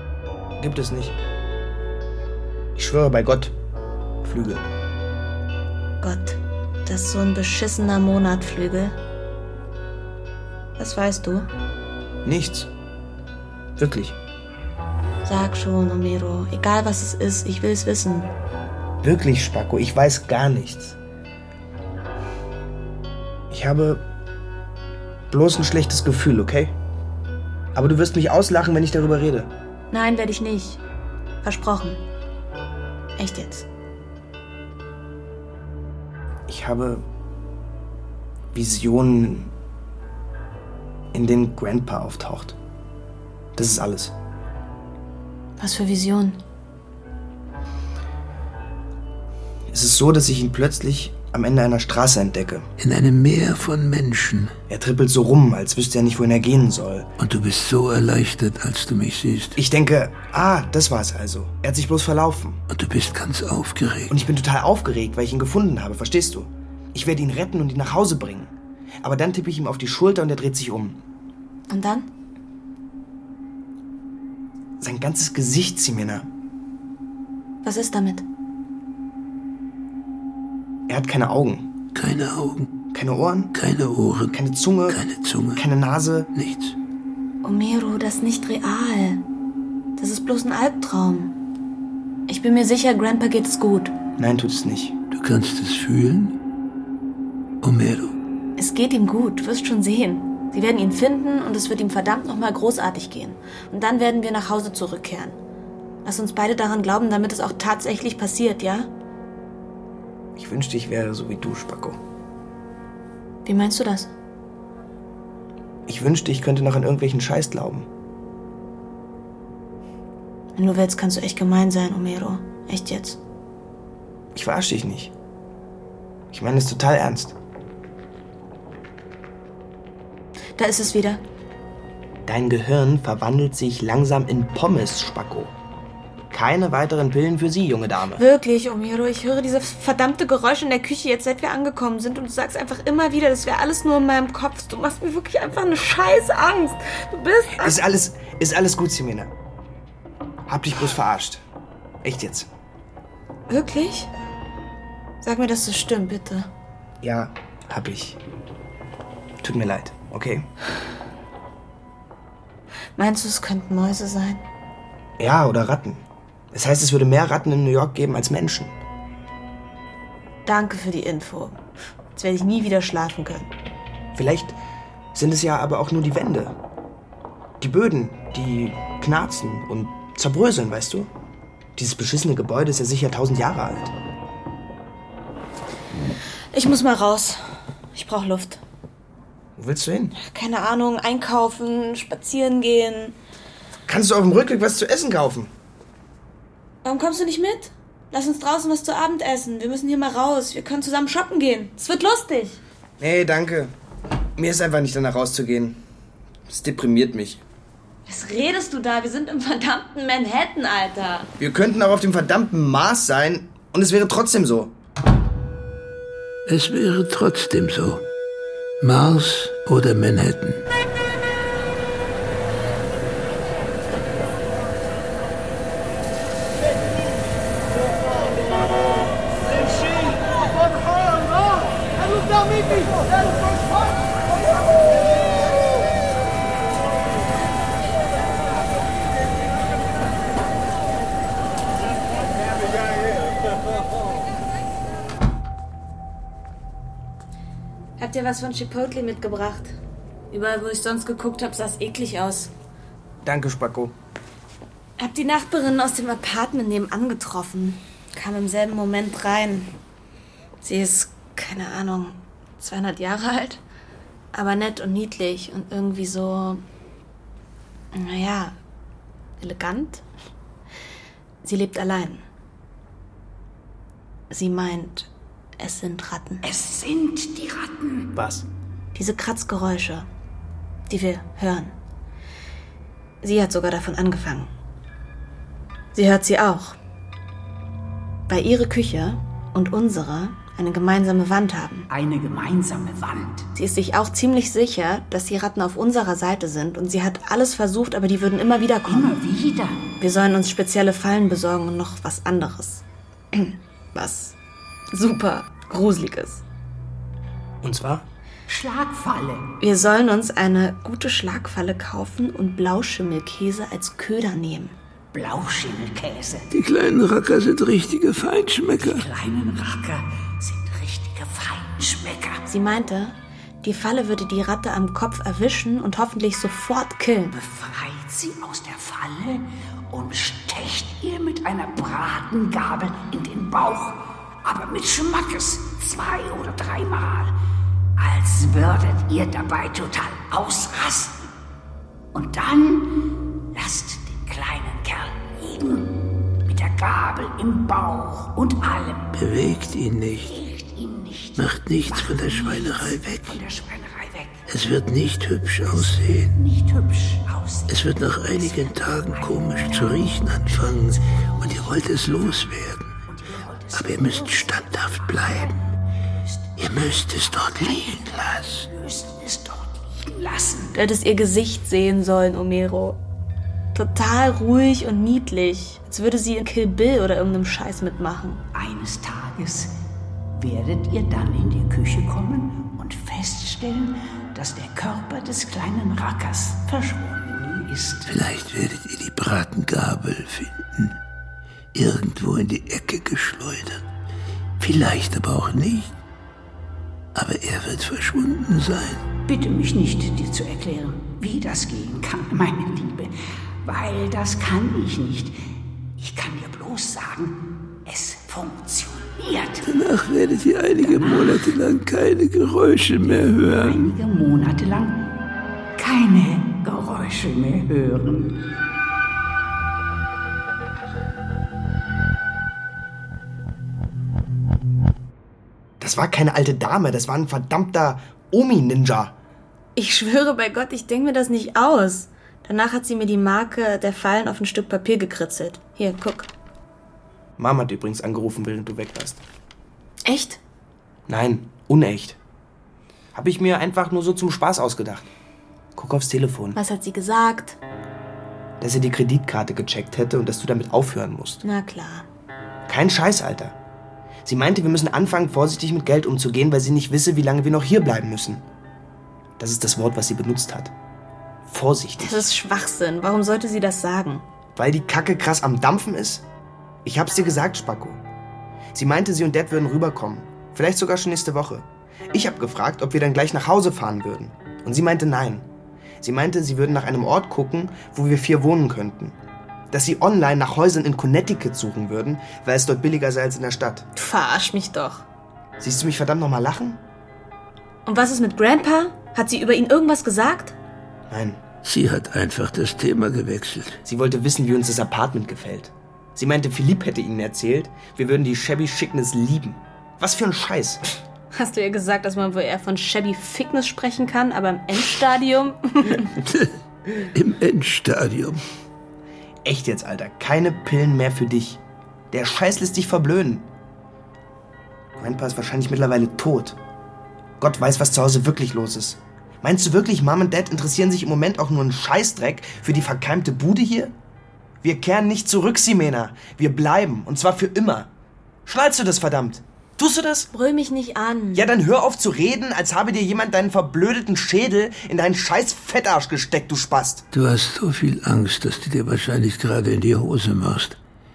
Gibt es nicht. Ich schwöre bei Gott. Flügel. Gott, das ist so ein beschissener Monat, Flügel. Was weißt du? Nichts. Wirklich. Sag schon, Omero. Egal was es ist, ich will's wissen. Wirklich, Spacko, ich weiß gar nichts. Ich habe bloß ein schlechtes Gefühl, okay? Aber du wirst mich auslachen, wenn ich darüber rede. Nein, werde ich nicht. Versprochen. Echt jetzt. Ich habe Visionen, in denen Grandpa auftaucht. Das ist alles. Was für Visionen. Es ist so, dass ich ihn plötzlich am Ende einer Straße entdecke. In einem Meer von Menschen. Er trippelt so rum, als wüsste er nicht, wohin er gehen soll. Und du bist so erleichtert, als du mich siehst. Ich denke, ah, das war's also. Er hat sich bloß verlaufen. Und du bist ganz aufgeregt. Und ich bin total aufgeregt, weil ich ihn gefunden habe, verstehst du? Ich werde ihn retten und ihn nach Hause bringen. Aber dann tippe ich ihm auf die Schulter und er dreht sich um. Und dann? Sein ganzes Gesicht, Simena. Was ist damit? Er hat keine Augen, Keine Augen, keine Ohren, keine Ohren, keine Zunge, keine Zunge, keine Nase. nichts. Omero, das ist nicht real. Das ist bloß ein Albtraum. Ich bin mir sicher, Grandpa geht's gut. Nein, tut es nicht. Du kannst es fühlen. Omero, Es geht ihm gut, wirst schon sehen. Sie werden ihn finden und es wird ihm verdammt nochmal großartig gehen. Und dann werden wir nach Hause zurückkehren. Lass uns beide daran glauben, damit es auch tatsächlich passiert, ja? Ich wünschte, ich wäre so wie du, Spacko. Wie meinst du das? Ich wünschte, ich könnte noch an irgendwelchen Scheiß glauben. Wenn du willst, kannst du echt gemein sein, Omero. Echt jetzt. Ich verarsche dich nicht. Ich meine es total ernst. Da ist es wieder. Dein Gehirn verwandelt sich langsam in Pommes, Spacko. Keine weiteren Pillen für Sie, junge Dame. Wirklich, Omero, ich höre dieses verdammte Geräusch in der Küche jetzt, seit wir angekommen sind. Und du sagst einfach immer wieder, das wäre alles nur in meinem Kopf. Du machst mir wirklich einfach eine scheiß Angst. Du bist... Ist alles, ist alles gut, Simena. Hab dich bloß verarscht. Echt jetzt. Wirklich? Sag mir, dass das stimmt, bitte. Ja, hab ich. Tut mir leid, okay? Meinst du, es könnten Mäuse sein? Ja, oder Ratten. Das heißt, es würde mehr Ratten in New York geben als Menschen. Danke für die Info. Jetzt werde ich nie wieder schlafen können. Vielleicht sind es ja aber auch nur die Wände. Die Böden, die knarzen und zerbröseln, weißt du? Dieses beschissene Gebäude ist ja sicher tausend Jahre alt. Ich muss mal raus. Ich brauche Luft. Wo willst du hin? Keine Ahnung, einkaufen, spazieren gehen. Kannst du auf dem Rückweg was zu essen kaufen? Warum kommst du nicht mit? Lass uns draußen was zu Abend essen. Wir müssen hier mal raus. Wir können zusammen shoppen gehen. Es wird lustig. Nee, danke. Mir ist einfach nicht danach rauszugehen. Es deprimiert mich. Was redest du da? Wir sind im verdammten Manhattan, Alter. Wir könnten auch auf dem verdammten Mars sein und es wäre trotzdem so. es wäre trotzdem so. Mars oder Manhattan. Habt ihr was von Chipotle mitgebracht? Überall, wo ich sonst geguckt habe, sah es eklig aus. Danke, Spacko. Hab die Nachbarin aus dem Apartment nebenan getroffen. Kam im selben Moment rein. Sie ist, keine Ahnung, 200 Jahre alt. Aber nett und niedlich und irgendwie so. Naja, elegant. Sie lebt allein. Sie meint, es sind Ratten. Es sind die Ratten. Was? Diese Kratzgeräusche, die wir hören. Sie hat sogar davon angefangen. Sie hört sie auch. Weil ihre Küche und unsere eine gemeinsame Wand haben. Eine gemeinsame Wand. Sie ist sich auch ziemlich sicher, dass die Ratten auf unserer Seite sind und sie hat alles versucht, aber die würden immer wieder kommen. Immer wieder. Wir sollen uns spezielle Fallen besorgen und noch was anderes. Was super gruseliges. Und zwar? Schlagfalle. Wir sollen uns eine gute Schlagfalle kaufen und Blauschimmelkäse als Köder nehmen. Blauschimmelkäse. Die kleinen Racker sind richtige Feinschmecker. Kleinen Racker sind richtige Feinschmecker. Sie meinte, Die Falle würde die Ratte am Kopf erwischen und hoffentlich sofort killen. Befreit sie aus der Falle und stecht ihr mit einer Bratengabel in den Bauch. Aber mit Schmackes zwei oder dreimal. Als würdet ihr dabei total ausrasten. Und dann lasst den kleinen Kerl liegen. Mit der Gabel im Bauch und allem. Bewegt ihn nicht. Legt ihn nicht Macht nichts von der Schweinerei weg. von der Schweinerei weg. Es wird nicht hübsch aussehen. Nicht hübsch aussehen. Es wird nach einigen Tagen komisch zu riechen anfangen und ihr wollt es loswerden. Aber ihr müsst standhaft bleiben. Ihr müsst es dort liegen lassen. müssen es dort liegen lassen. Du hättest ihr Gesicht sehen sollen, Omero. Total ruhig und niedlich. Als würde sie in Kill Bill oder irgendeinem Scheiß mitmachen. Eines Tages werdet ihr dann in die Küche kommen und feststellen, dass der Körper des kleinen Rackers verschwunden ist. Vielleicht werdet ihr die Bratengabel finden. Irgendwo in die Ecke geschleudert. Vielleicht aber auch nicht. Aber er wird verschwunden sein. Bitte mich nicht, dir zu erklären, wie das gehen kann, meine Liebe, weil das kann ich nicht. Ich kann dir bloß sagen, es funktioniert. Danach werdet ihr einige Monate lang keine Geräusche mehr hören. Einige Monate lang keine Geräusche mehr hören. Das war keine alte Dame, das war ein verdammter Omi-Ninja. Ich schwöre bei Gott, ich denke mir das nicht aus. Danach hat sie mir die Marke der Fallen auf ein Stück Papier gekritzelt. Hier, guck. Mama hat übrigens angerufen, während du weg warst. Echt? Nein, unecht. Hab ich mir einfach nur so zum Spaß ausgedacht. Guck aufs Telefon, Was hat sie gesagt? dass er die Kreditkarte gecheckt hätte und dass du damit aufhören musst. Na klar. Kein Scheiß, Alter. Sie meinte, wir müssen anfangen, vorsichtig mit Geld umzugehen, weil sie nicht wisse, wie lange wir noch hier bleiben müssen. Das ist das Wort, was sie benutzt hat. Vorsichtig. Das ist Schwachsinn. Warum sollte sie das sagen? Weil die Kacke krass am Dampfen ist. Ich hab's dir gesagt, Spacko. Sie meinte, sie und Dad würden rüberkommen. Vielleicht sogar schon nächste Woche. Ich hab gefragt, ob wir dann gleich nach Hause fahren würden. Und sie meinte nein. Sie meinte, sie würden nach einem Ort gucken, wo wir vier wohnen könnten. Dass sie online nach Häusern in Connecticut suchen würden, weil es dort billiger sei als in der Stadt. Du verarsch mich doch. Siehst du mich verdammt nochmal lachen? Und was ist mit Grandpa? Hat sie über ihn irgendwas gesagt? Nein. Sie hat einfach das Thema gewechselt. Sie wollte wissen, wie uns das Apartment gefällt. Sie meinte, Philipp hätte ihnen erzählt, wir würden die Shabby Schickness lieben. Was für ein Scheiß. Hast du ihr gesagt, dass man wohl eher von Shabby Fickness sprechen kann, aber im Endstadium? Im Endstadium. Echt jetzt, Alter, keine Pillen mehr für dich. Der Scheiß lässt dich verblöden. Grandpa ist wahrscheinlich mittlerweile tot. Gott weiß, was zu Hause wirklich los ist. Meinst du wirklich, Mom und Dad interessieren sich im Moment auch nur einen Scheißdreck für die verkeimte Bude hier? Wir kehren nicht zurück, Simena. Wir bleiben, und zwar für immer. Schnallst du das, verdammt? Tust du das? Brüll mich nicht an. Ja, dann hör auf zu reden, als habe dir jemand deinen verblödeten Schädel in deinen scheiß Fettarsch gesteckt, du Spast. Du hast so viel Angst, dass du dir wahrscheinlich gerade in die Hose machst.